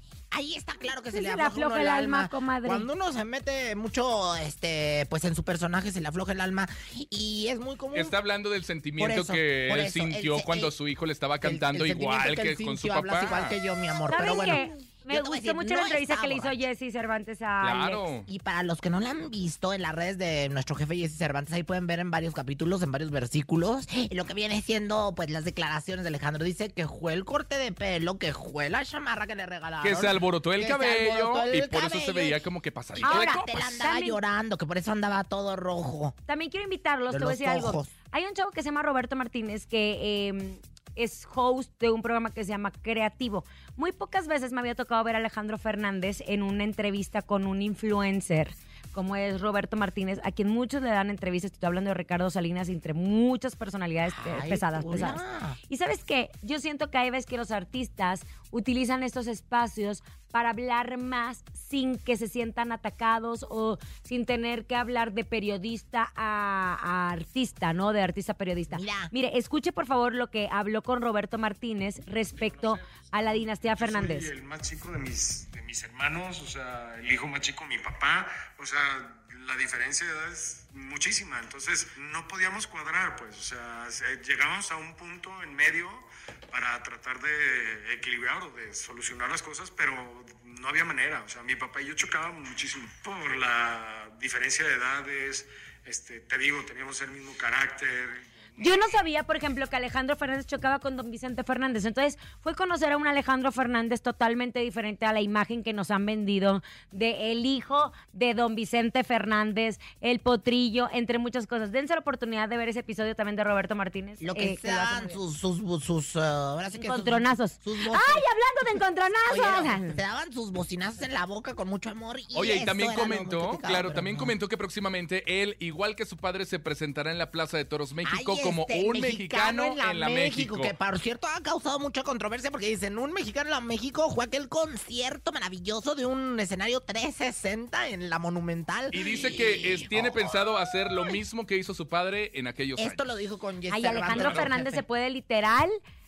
Ahí está claro que se, Sí, le se le afloja, uno afloja el alma, comadre. Cuando uno se mete mucho, este, pues en su personaje se le afloja el alma y es muy común. Está hablando del sentimiento Por eso, que por él eso, sintió el se- cuando el- su hijo le estaba cantando el sentimiento igual que que, él con su sintió, hablas papá. igual que yo, mi amor. ¿Saben Pero bueno, qué? Me yo te gustó voy a decir, mucho la no entrevista está que le hizo Jesse Cervantes a Alex. Y para los que no la han visto en las redes de nuestro jefe Jesse Cervantes, ahí pueden ver en varios capítulos, en varios versículos, lo que viene siendo pues las declaraciones de Alejandro. Dice que fue el corte de pelo, que fue la chamarra que le regalaron. Que se alborotó el que se cabello alborotó el y por eso se cabello, veía como que pasadito de Ahora, copas. pues, te la andaba También- llorando, que por eso andaba todo rojo. También quiero invitarlos, De te voy a los decir algo. ojos. Hay un chavo que se llama Roberto Martínez que eh, es host de un programa que se llama Creativo. Muy pocas veces me había tocado ver a Alejandro Fernández en una entrevista con un influencer como es Roberto Martínez, a quien muchos le dan entrevistas. Estoy hablando de Ricardo Salinas, entre muchas personalidades eh, Ay, pesadas, hola. pesadas. Y sabes qué, yo siento que hay veces que los artistas utilizan estos espacios para hablar más sin que se sientan atacados o sin tener que hablar de periodista a, a artista, ¿no? De artista a periodista. Mira. Mire, escuche por favor lo que habló con Roberto Martínez respecto a la dinastía Fernández. Soy el más chico de mis, de mis hermanos, o sea, el hijo más chico de mi papá, o sea, la diferencia de edad es muchísima, entonces no podíamos cuadrar, pues, o sea, se- llegamos a un punto en medio para tratar de equilibrar o de solucionar las cosas, pero no había manera, o sea, mi papá y yo chocábamos muchísimo por la diferencia de edades, este, te digo, teníamos el mismo carácter, Yo no sabía, por ejemplo, que Alejandro Fernández chocaba con don Vicente Fernández. Entonces, fue conocer a un Alejandro Fernández totalmente diferente a la imagen que nos han vendido de el hijo de don Vicente Fernández, el potrillo, entre muchas cosas. Dense la oportunidad de ver ese episodio también de Roberto Martínez. Lo que eh, lo hace muy sean bien. sus, sus, sus, sus, eh, ahora sí que sus- Encontronazos. Sus, ¡Ay, hablando de Oye, encontronazos! no, este se daban sus bocinazos en la boca con mucho amor. Y Oye, y eso también era lo muy comentó, criticado, claro, pero también no. comentó que próximamente él, igual que su padre, se presentará en la Plaza de Toros México Ay, como este, un mexicano, en la México. Que por cierto ha causado mucha controversia porque dicen, un mexicano en la México fue aquel concierto maravilloso de un escenario 360 en la Monumental. Oh, Y dice que es- tiene pensado hacer lo mismo que hizo su padre en aquellos Esto años. lo dijo con Jess Ay, Cervantes, Alejandro nuestro Fernández se jefe. puede literal